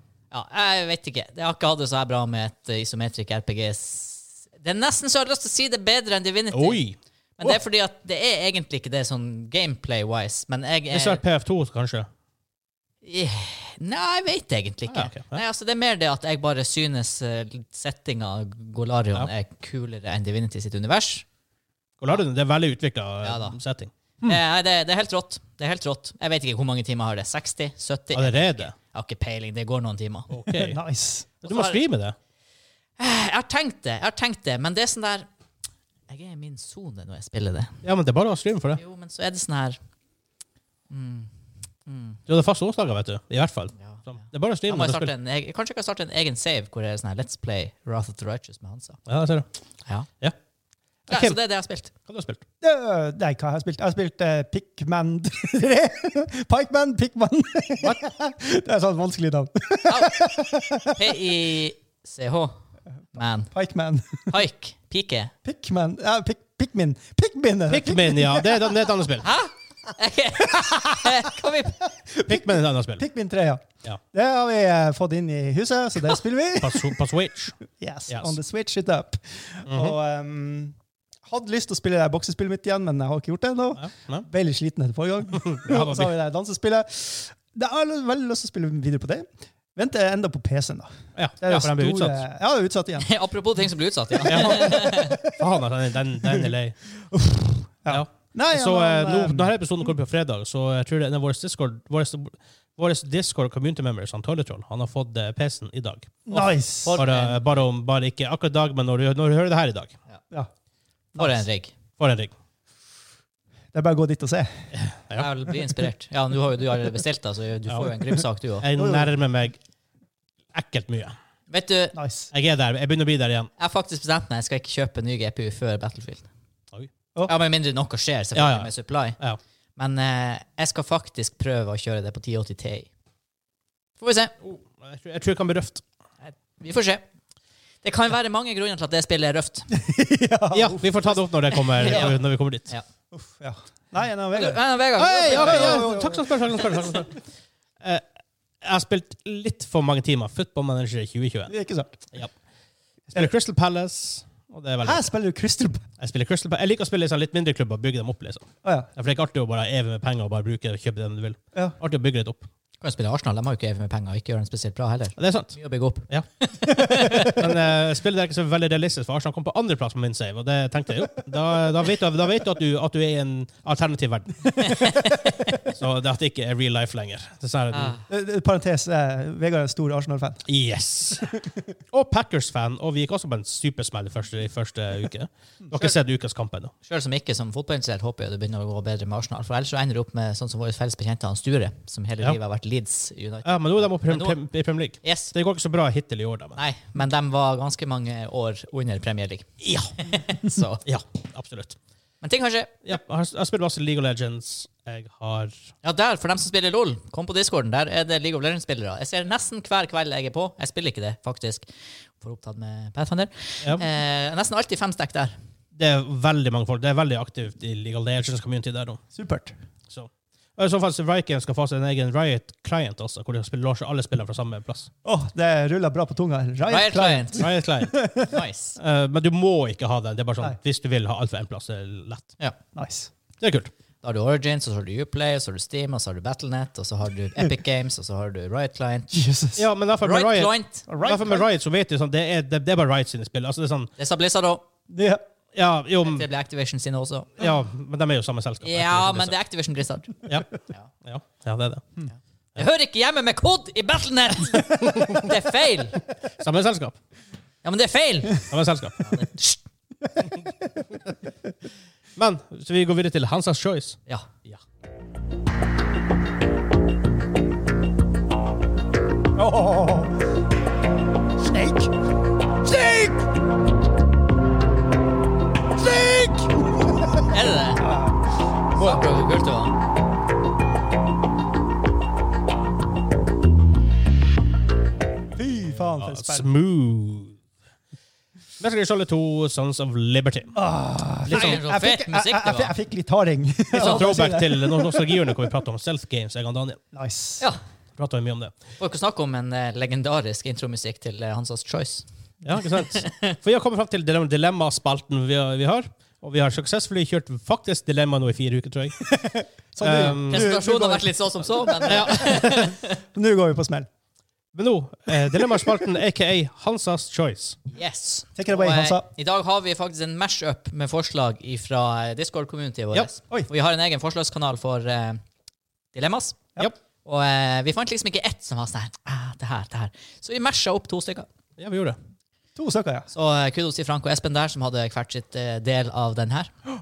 Ja, jeg vet ikke. Det har ikke hatt det så her bra med et eh, isometric RPG. S- Det er nesten så jeg har lyst til å si det bedre enn Divinity. Oi! Men det er fordi at det er egentlig ikke det sånn gameplay-wise. Men jeg Hvis det er er PF2, kanskje. Eh, Nei, jeg vet egentlig ikke. Ah, ok. Nei, altså Det er mer det at jeg bare synes eh, settinga Golarion er kulere enn Divinity sitt univers. Golarden, det er veldig utvikla Ja da. setting. Eh, det, det er helt rått. Det er helt rått. Jeg vet ikke hvor mange timer har det. 60? 70? Allerede? Jeg har ikke peiling. Det går noen timer. Ok. Nice. Du må streame det. Jeg har tenkt det, jeg har tenkt det, men det er sånn der Jeg er i min sone når jeg spiller det. Ja, men det er bare å streame for det. Jo, men så er det sånn her Du hadde faste onsdager, vet du. I hvert fall. Så, Det er bare å da streame. må jeg når du starte spiller. en, jeg, Kanskje jeg kan starte en egen save hvor det er sånn her Let's play Wrath of the Righteous med Hansa. Ja, jeg ser det. Ja. Ja. Nei, Kim. så det er det jeg har spilt. Hva du har spilt? Det, nei, hva har jeg spilt? Jeg har spilt eh, Pikman 3. Pikeman, Pikman. det er sånn vanskelig navn. P-I-C-H. Man. Pikeman. Haik. Pike. Pikman. Ja, pik, Pikmin. Pikmin! eh, er det. Pikmin, ja. Det er, det er et annet spill. Kan vi Pikmin er et annet spill. Pikmin 3, ja. Ja. Det har vi eh, fått inn i huset, så det spiller vi. På, Sw- på Switch. Yes, Yes. Mhm. on the switch it up. Og um, hadde lyst til å spille det her boksespillet mitt igjen, men jeg har ikke gjort det ennå. Ja, ja. Ble litt sliten etter forrige gang. Ja, da så har vi det her dansespillet. Da har jeg veldig lyst til å spille videre på det. Venter jeg enda på PC-en, da. Ja, Det er ja, jo for den ble store- utsatt. Ja, det er utsatt igjen. Apropos ting som blir utsatt, ja. Faen, altså, den, den, den er lei. Ja. Nei, Så eh, men, nå, um, eh, denne episoden kommer på fredag, så jeg tror det er en av våre Discord vår, Vår Discord community members, han Tolletroll, han har fått eh, PC-en i dag. Nice! For Bare, en- bare, om, bare ikke akkurat i dag, men når du, når du hører det her i dag. Ja. For en rigg. For en rigg. Det er bare å gå dit og se. Jeg vil bli inspirert. Ja, nå har jo du allerede bestilt det, så du får jo en Grim-sak, du òg. Jeg nærmer meg ekkelt mye. Vet du, jeg Nice. Jeg er der. Jeg begynner å bli der igjen. har faktisk bestemt meg. Jeg skal ikke kjøpe ny GPU før Battlefield. Oi. Ja, Med mindre noe skjer, selvfølgelig, Ja, ja. med supply. Ja. Men eh, jeg skal faktisk prøve å kjøre det på 1080 Ti. Får vi se. Oh, Jeg tror, jeg tror det kan bli røft. Vi får se. Det kan være mange grunner til at det spillet er røft. Ah, Ja, vi får ta det opp når, det kommer, Ja. når vi kommer dit. Ja. Uff, ja. Nei, nei, Men, Vegard. eh, Vegard, Hei, ja, du har ja, spilt- ja. Takk som spør. Takk som spør, takk som spør. Eh, Jeg har spilt litt for mange timer Football Manager 2021. Det er ikke sant. Jeg spiller Crystal Palace. Og det er veldig. Her spiller du Crystal Ball. Jeg, spiller Crystal Palace. jeg liker å spille i sånn litt mindre klubber og bygge dem opp. liksom. Å ja. Ja, For Det er ikke artig å bare eve med penger og bare bruke og kjøpe dem du vil. Ja. Artig å bygge litt opp. Kan jo spille Arsenal. De har jo ikke evig med penger og ikke gjør den spesielt bra heller. Og Det er sant. Mye å bygge opp. Men eh, spillet er ikke så veldig realistisk, for Arsenal kom på andreplass på min save, og det tenkte jeg jo. Da, da vet du, da vet du, at, du at du er i en alternativ verden. Så det at det ikke er real life lenger. Det er sånn, Ah. Eh, eh, Parentes, eh, Vegard er stor Arsenal-fan. Yes! Og Packers-fan, og vi gikk også på en supersmell i første, i første uke. Mm. Du har ikke sett ukas kamp ennå. Selv som ikke som fotballinteressert håper jeg det begynner å gå bedre med Arsenal. For ellers så ender det opp med sånn som vår felles bekjente han Sture, som hele Ja. livet har vært Leeds United. Ja, men nå er de oppe i Men nå- Prem- i Premier League. Yes. Det går ikke så bra hittil i år, da. Men. Nei, men de var ganske mange år under Premier League. Ja. Så. ja, absolutt. Men ting kan skje. Ja, jeg har- jeg har spilt masse League of Legends. Jeg har Ja, der, for dem som spiller LOL, kom på discorden. Der er det League of Legends-spillere. Jeg ser nesten hver kveld jeg er på. Jeg spiller ikke det, faktisk. For opptatt med Pathfinder. Ja. Eh, nesten alltid fem stek der. Det er veldig mange folk. Det er veldig aktivt i League of Legends-community der nå. Supert. Så. Og I så fall så Viking skal få seg en egen Riot-client også, hvor de spiller, lar seg alle spiller fra samme plass. Åh, det ruller bra på tunga. Riot Riot Client. Client. Riot-client. Nice. Eh, men du må ikke ha den. Det er bare sånn, Nei. Hvis du vil ha alt fra én plass, det er lett. Ja. Nice. Det er kult. Da har du Origins, og så har du Uplay, og så har du Steam, og så har du Battlenet, og så har du Epic Games, og så har du Riot Client. Jesus. Ja, men derfor med Riot Riot, Client! Right, Derfor med Riot så vet du sånn, det er, det, det er bare Riot sine spill. Altså, det er sånn, Det sa Blizzard òg. Ja. ja, jo, m- Det blir Activation sine også. ja, men de er jo samme selskap. Ja, men det er Activation Blizzard. ja. Ja. ja, det er det. Jeg hører ikke hjemme med kod i Battlenet! Det er feil! Samme selskap. Ja, men det er feil! Samme selskap. Hysj. Men så vi går videre til Hansas Choice. Ja. Åh. Snake! Snake! Snake! Er det det? Fuck, hvor kult det var. Fy faen, for Ja, et spill. smooth. Metal Gear Solid 2, Sons of Liberty. Litt Nei, sånn så jeg fikk- fet musikk jeg- det jeg- jeg var. fikk litt harding. Litt sånn throwback til no- nostalgihjørnet hvor vi prater om Self Games. Jeg og Daniel Nice. Ja. prater mye om det. Får ikke snakke om en eh, legendarisk intromusikk til eh, Hansas Choice. Ja, ikke sant? For vi har kommet fram til dilemma- dilemmaspalten vi har, vi har. Og vi har suksessfully kjørt faktisk dilemma nå i fire uker, tror jeg. Så nå- Um, nå- nå Presentasjonen har går vært litt så som så, men eh, vi- Nå går vi på smell. Men nå, eh, dilemmaspalten aka Hansas Choice. yes. Take it away, Og, eh, Hansa. I dag har vi faktisk en mash-up med forslag fra Discord-communityet vår. Ja. Oi. Og vi har en egen forslagskanal for eh, dilemmas. Ja. Ja. Og eh, vi fant liksom ikke ett som var sånn her, ah, det her, det her. Så vi masha opp to stykker. Ja, vi gjorde det. To stykker, ja. Så eh, kudos til Frank og Espen der, som hadde hvert sitt eh, del av den her.